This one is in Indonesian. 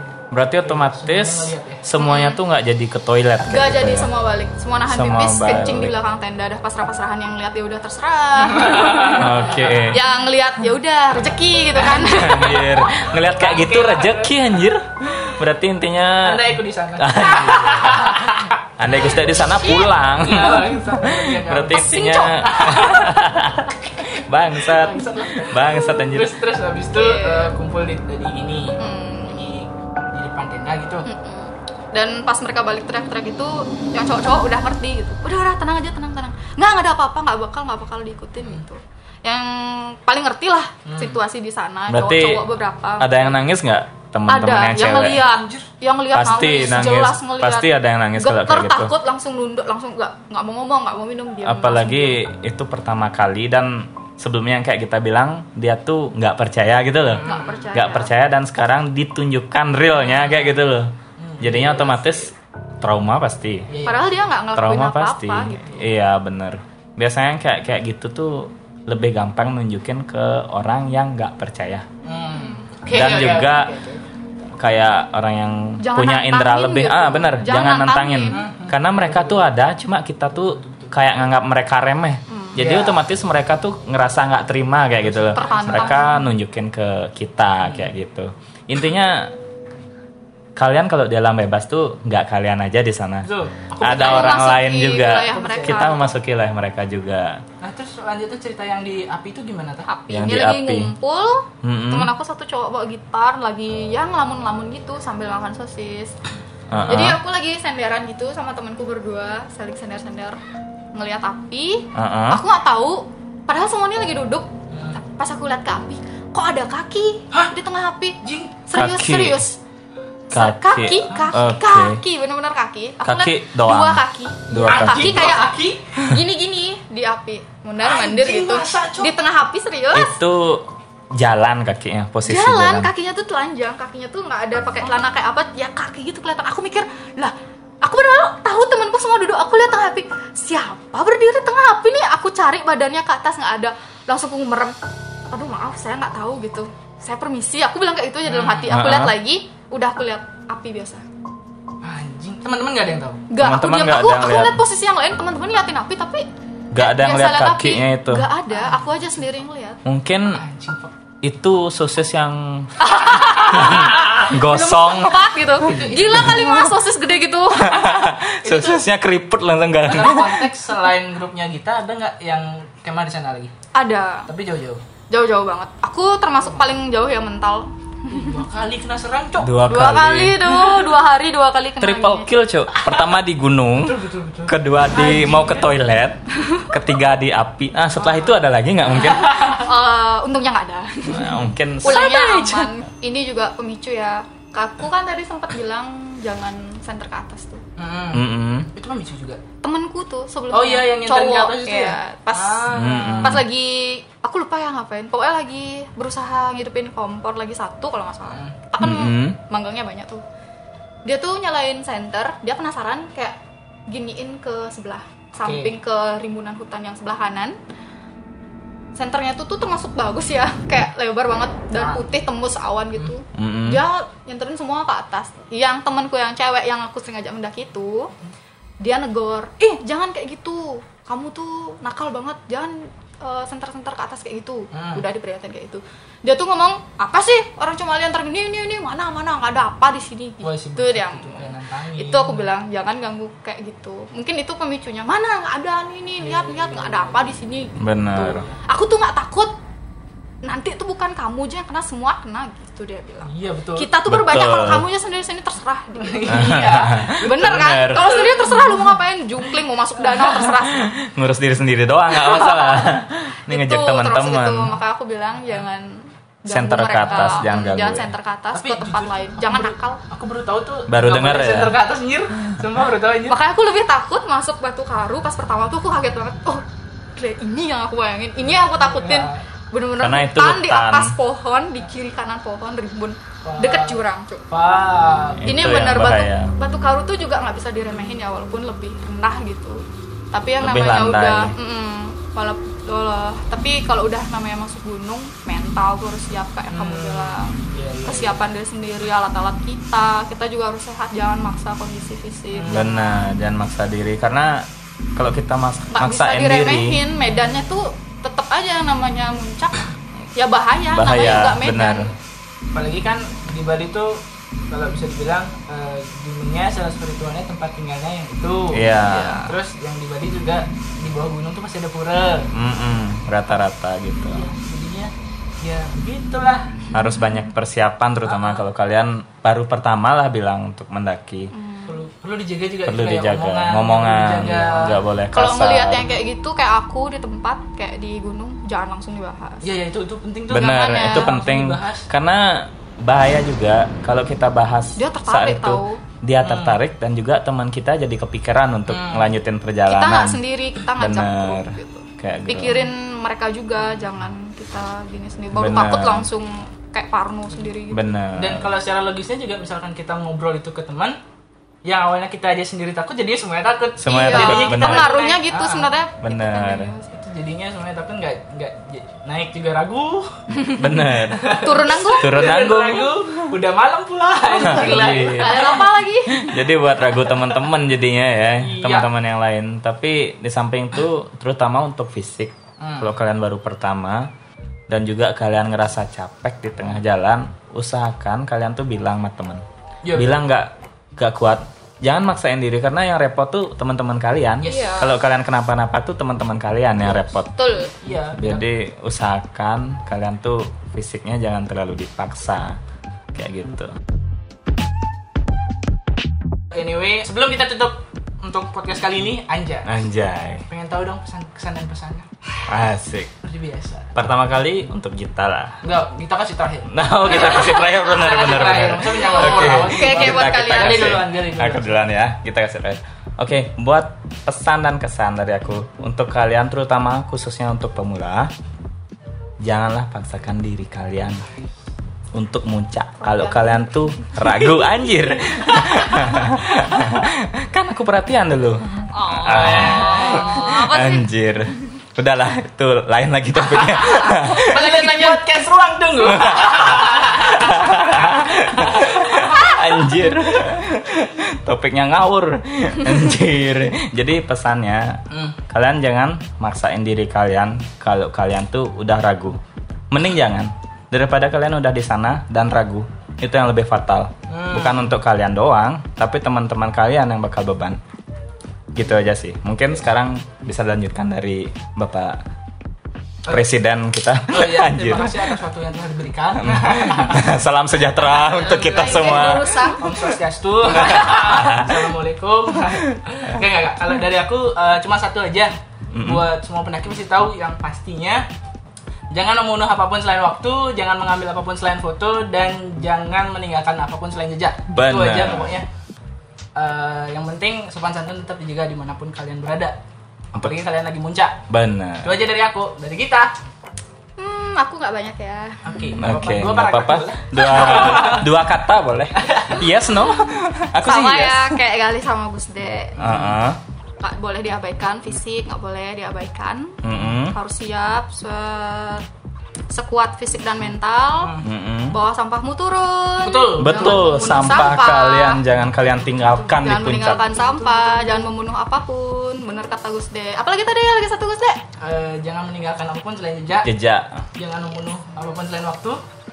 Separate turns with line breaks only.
Berarti otomatis
Semuanya ngeliat ya.
semuanya tuh nggak jadi ke toilet. kayak
Gak
gitu
jadi
ya.
semua balik, semua nahan
Semua
pipis,
balik.
kencing di belakang tenda, ada pasrah-pasrahan yang lihat ya udah terserah,
Oke.
yang lihat ya udah rezeki gitu kan.
anjir ngelihat kayak gitu rezeki anjir berarti intinya
Anda ikut di sana.
Iya, andai Gusti di sana pulang
Iya, di sana. Iya, kan?
berarti intinya bangsat bangsat anjir
terus terus abis itu eh, kumpul di, di ini di, di depan tenda gitu.
Dan pas mereka balik teriak-teriak itu, yang cowok-cowok udah ngerti gitu. Udah udah tenang aja tenang tenang. Nggak nggak ada apa-apa, nggak bakal nggak bakal diikutin gitu. Yang paling ngerti lah situasi di sana,
Hmm. berarti
cowok-cowok beberapa.
ada yang nangis nggak teman-teman
ada
yang cewek
ngeliat yang ngeliat
Pasti nangis.
jelas ngeliat
Pasti ada yang nangis kalau
geter
kayak gitu.
takut langsung nunduk langsung nggak nggak mau ngomong nggak mau minum dia
apalagi itu pertama kali dan sebelumnya yang kayak kita bilang dia tuh nggak percaya gitu loh
Nggak percaya.
Nggak dan sekarang ditunjukkan realnya kayak gitu loh
Hmm.
jadinya otomatis trauma pasti
padahal dia nggak ngelakuin
trauma
apa-apa
pasti
gitu
iya bener biasanya yang kayak kayak gitu tuh lebih gampang nunjukin ke orang yang nggak percaya
Hmm. Oke,
dan
oke,
juga
iya,
oke, oke, oke.
kayak orang yang
Jangan
punya
nantangin
indera lebih
gitu.
ah benar
Jangan
jangan, nantangin
nantangin.
karena mereka tuh ada cuma kita tuh kayak nganggap mereka remeh
Hmm.
jadi
Ya.
otomatis mereka tuh ngerasa nggak terima kayak gitu loh
Iya. Tertantang. Hmm.
mereka nunjukin ke kita kayak gitu intinya kalian kalau di alam bebas tuh nggak kalian aja di sana
Betul. Aku
ada
percaya
orang
memasuki
lain juga
wilayah mereka.
kita memasuki wilayah mereka juga
Nah terus lanjutnya cerita yang di api itu gimana tuh?
api
Yang
dia
di
lagi
api.
ngumpul
Mm-mm.
temen aku satu cowok bawa gitar lagi ya ngelamun-ngelamun gitu sambil makan sosis
Uh-uh.
jadi aku lagi senderan gitu sama temanku berdua saling sender-sender ngelihat api
Uh-uh.
aku nggak tahu padahal semuanya lagi duduk pas aku lihat ke api kok ada kaki
Hah?
di tengah api
Jing.
serius
Kaki.
serius Ser-
Kaki.
kaki kaki
Oke.
kaki benar-benar kaki aku
Kaki
lihat
doang.
dua kaki
Dua
Ah,
kaki.
kayak
kaki.
gini gini di api mundar mandir
Anjing,
gitu
masa, Cok?
di tengah api serius
itu jalan kakinya posisi jalan,
jalan kakinya tuh telanjang kakinya tuh nggak ada pakai celana kayak apa ya kaki gitu kelihatan aku mikir lah aku benar tahu temanku semua duduk aku lihat tengah api siapa berdiri tengah api nih aku cari badannya ke atas nggak ada langsung aku merem aduh maaf saya nggak tahu gitu saya permisi aku bilang kayak itu aja dalam hati aku
Ah, ah.
lihat lagi udah aku lihat api biasa
Anjing. Teman-teman nggak ada yang tahu.
Enggak, aku
Teman-teman
diam.
nggak
Aku,
ada yang
aku
lihat.
lihat posisi yang lain, teman-teman liatin api tapi
Nggak ada yang lihat
lihat
kakinya itu.
Enggak ada, aku aja sendiri yang lihat.
mungkin
Anjing. Pak.
itu sosis yang gosong
Empat gitu. Gila kali mas sosis gede gitu.
sosisnya keriput langsung gak
Dalam konteks selain grupnya kita ada nggak yang kemana di sana lagi?
ada
Tapi jauh-jauh.
jauh-jauh banget. Aku termasuk paling jauh ya mental.
Dua kali kena serang cok.
dua,
Dua kali tuh, dua hari dua kali kena.
triple
ini.
kill cok pertama di gunung kedua di mau ke toilet ketiga di api ah setelah itu ada lagi nggak mungkin
Eh, untungnya nggak ada.
Nah, mungkin
Pulangnya aman. Ini juga pemicu ya. Aku kan tadi sempat bilang jangan senter ke atas tuh.
Mm-mm.
Mm-mm.
Nah, Itu mah micu juga.
temenku tuh sebelumnya
Oh iya yang nyenterin ke
cowok
atas itu
Iya,
ya.
pas
Ah.
Mm-mm.
pas lagi aku lupa ya ngapain pokoknya lagi berusaha ngidupin kompor lagi satu kalau nggak salah kita kan
Mm-mm.
manggangnya banyak tuh dia tuh nyalain senter dia penasaran kayak giniin ke sebelah samping ke rimbunan hutan yang sebelah kanan senternya tuh tuh termasuk bagus ya kayak lebar banget dan
Ah.
putih tembus awan gitu
Mm-mm.
dia nyenterin semua ke atas yang temanku yang cewek yang aku sering ajak mendaki itu dia negor ih jangan kayak gitu kamu tuh nakal banget jangan eh, senter-senter ke atas kayak gitu
Hmm.
udah diperingatin kayak gitu dia tuh ngomong apa sih orang cuma lihat ini ini ini mana mana nggak ada apa di sini gitu
Wah, si
dia
itu eh.
ngomong.
kayak nantangin.
itu aku bilang jangan ganggu kayak gitu mungkin itu pemicunya mana nggak ada ini ini, lihat lihat nggak ada apa di sini gitu.
Benar.
aku tuh nggak takut nanti tuh bukan kamu aja yang kena semua kena gitu dia bilang
Iya betul.
kita tuh
Betul.
berbanyak kalau kamunya sendiri sendiri terserah
Iya.
bener
Bener.
kan kalau sendiri terserah lu mau ngapain jungkling mau masuk danau terserah
ngurus diri sendiri doang nggak masalah ini ngejek
Itu, termasuk itu.
teman-teman
maka aku bilang jangan ganggu
Senter ke
mereka.
atas, jangan
Hmm,
ganggu
jangan
ya.
senter ke atas
Tapi
ke tempat
jujur,
lain
aku
jangan
baru-
nakal
Aku baru tahu tuh.
Baru
nggak
dengar
boleh
ya?
Senter ke atas anjir. Semua baru tahu anjir.
makanya aku lebih takut masuk batu karu pas pertama tuh aku kaget banget oh gila, ini yang aku bayangin ini yang aku takutin
Ya.
bener-bener
Iya. Karena itu
hutan di
hutan.
atas pohon di kiri kanan pohon rimbun deket jurang cuy
Wah.
ini
Itu yang
benar batu
bahaya.
batu karu tuh juga nggak bisa diremehin ya walaupun lebih rendah gitu tapi yang
Lebih
namanya
landai.
udah mm, walaupun tapi kalau udah namanya masuk gunung mental tuh harus siap kayak kamu
Hmm.
bilang
Iya, iya.
kesiapan diri sendiri alat-alat kita kita juga harus sehat jangan maksa kondisi fisik
Hmm. benar jangan maksa diri karena kalau kita mas
nggak bisa
maksain diri
diremehin medannya tuh tetap aja yang namanya muncak ya bahaya, namanya juga
bahaya
medan
benar
Apalagi kan di Bali tuh kalau bisa dibilang eh, gunungnya secara spiritualnya tempat tinggalnya yang itu.
Iya.
Ya, Terus yang di Bali juga di bawah gunung tuh masih ada pura.
Mm-mm, rata-rata gitu
Ya, jadinya ya begitulah.
harus banyak persiapan terutama
Ah.
kalau kalian baru pertama lah bilang untuk mendaki
Mm. Hmm.
Perlu perlu dijaga juga
perlu
kayak
dijaga
perlu
ngomongan Iya.
dijaga.
nggak boleh
kalau
kasar
melihat yang kayak gitu kayak aku di tempat kayak di gunung jangan langsung dibahas
Iya, ya, itu itu penting tuh.
benar
makanya
itu
harus
penting
dibahas.
karena bahaya juga kalau kita bahas
Dia
saat itu
tertarik tahu.
dia tertarik dan juga teman kita jadi kepikiran untuk ngelanjutin perjalanan
Hmm. kita nggak sendiri kita ngajak
Bener.
grup gitu
Kayak gitu.
pikirin mereka juga jangan kita gini sendiri baru
Bener.
takut langsung kayak Parno sendiri gitu
benar
Dan kalau secara logisnya juga misalkan kita ngobrol itu ke teman, ya yang awalnya kita aja sendiri takut, jadinya semuanya takut.
Semuanya
iya
takut,
Jadinya kita
bener.
pengaruhnya
naik.
gitu
Ah,
sebenarnya
Bener.
Itu kan gini.
Itu jadinya sebenarnya tapi nggak nggak j- naik juga ragu
Bener.
turun nanggung
Turun nanggung.
ragu udah malam pula Gila.
Iya.
ada apa lagi
Jadi buat ragu teman-teman jadinya ya,
Iya.
teman-teman yang lain. Tapi di samping itu terutama untuk fisik.
Hmm.
Kalau kalian baru pertama dan juga kalian ngerasa capek di tengah jalan, usahakan kalian tuh bilang sama teman.
Iya.
Bilang nggak nggak kuat. Jangan maksain diri karena yang repot tuh teman-teman kalian.
Iya.
Kalau kalian kenapa-napa tuh teman-teman kalian yang repot.
betul
iya
Jadi usahakan kalian tuh fisiknya jangan terlalu dipaksa kayak gitu.
anyway sebelum kita tutup untuk podcast kali ini Anja
Anjay,
pengen tahu dong pesan kesan dan pesannya
asik.
seperti biasa
Pertama kali untuk Gita lah.
enggak kita kasih terakhir
Nah, kita kasih terakhir benar
Kasih
benar.
terakhir,
benar.
maksudnya jangan ngomong.
Oke, oke, buat kalian.
Dari
kasih.
duluan, dari duluan.
Aku duluan ya. Kita kasih terakhir. Oke, buat pesan dan kesan dari aku untuk kalian terutama khususnya untuk pemula, janganlah paksakan diri kalian untuk muncak.
Iya.
Kalau kalian tuh ragu anjir. kan aku perhatian dulu. Ah,
oh, apa sih
anjir. Udahlah, itu lain lagi topiknya.
Balik lagi podcast ruang tunggu
Anjir. Topiknya ngawur. Anjir. Jadi pesannya,
Hmm.
kalian jangan maksain diri kalian kalau kalian tuh udah ragu. Mending jangan daripada kalian udah di sana dan ragu. Itu yang lebih fatal.
Hmm.
Bukan untuk kalian doang, tapi teman-teman kalian yang bakal beban. Gitu aja sih. Mungkin sekarang bisa dilanjutkan dari Bapak Presiden kita.
oh iya
Anjir.
terima kasih atas waktu yang telah diberikan
Salam sejahtera untuk kita
Baik,
semua.
berusaha.
Om Swastiastu Assalamualaikum Enggak, enggak, enggak. Kalau dari aku eh, cuma satu aja Buat semua pendaki mesti tahu yang pastinya Jangan membunuh apapun selain waktu Jangan mengambil apapun selain foto Dan jangan meninggalkan apapun selain jejak Itu
Benar.
aja pokoknya Eh, Yang penting sopan santun tetap dijaga dimanapun kalian berada Apalagi kalian lagi muncak
Benar.
Itu aja dari aku, dari kita
hmm aku nggak banyak ya
Oke,
Oke,
Dua
nggak apa-apa. Dua, dua kata boleh. Yes, no? Aku sih
sama
yes. Uh-uh.
ya kayak Gali sama Gusde
Heeh.
nggak boleh diabaikan fisik nggak boleh diabaikan
Mm-mm.
harus siap se- sekuat fisik dan mental
Mm-mm.
bawa sampahmu turun
Betul.
Jangan
Hmm. Betul,
membunuh
sampah, kalian jangan kalian tinggalkan di
jangan
puncak.
meninggalkan sampah jangan membunuh apapun bener kata Gusde apalagi tadi lagi satu Gusde
Eh, Jangan meninggalkan apapun selain jejak
Jejak.
jangan membunuh apapun selain waktu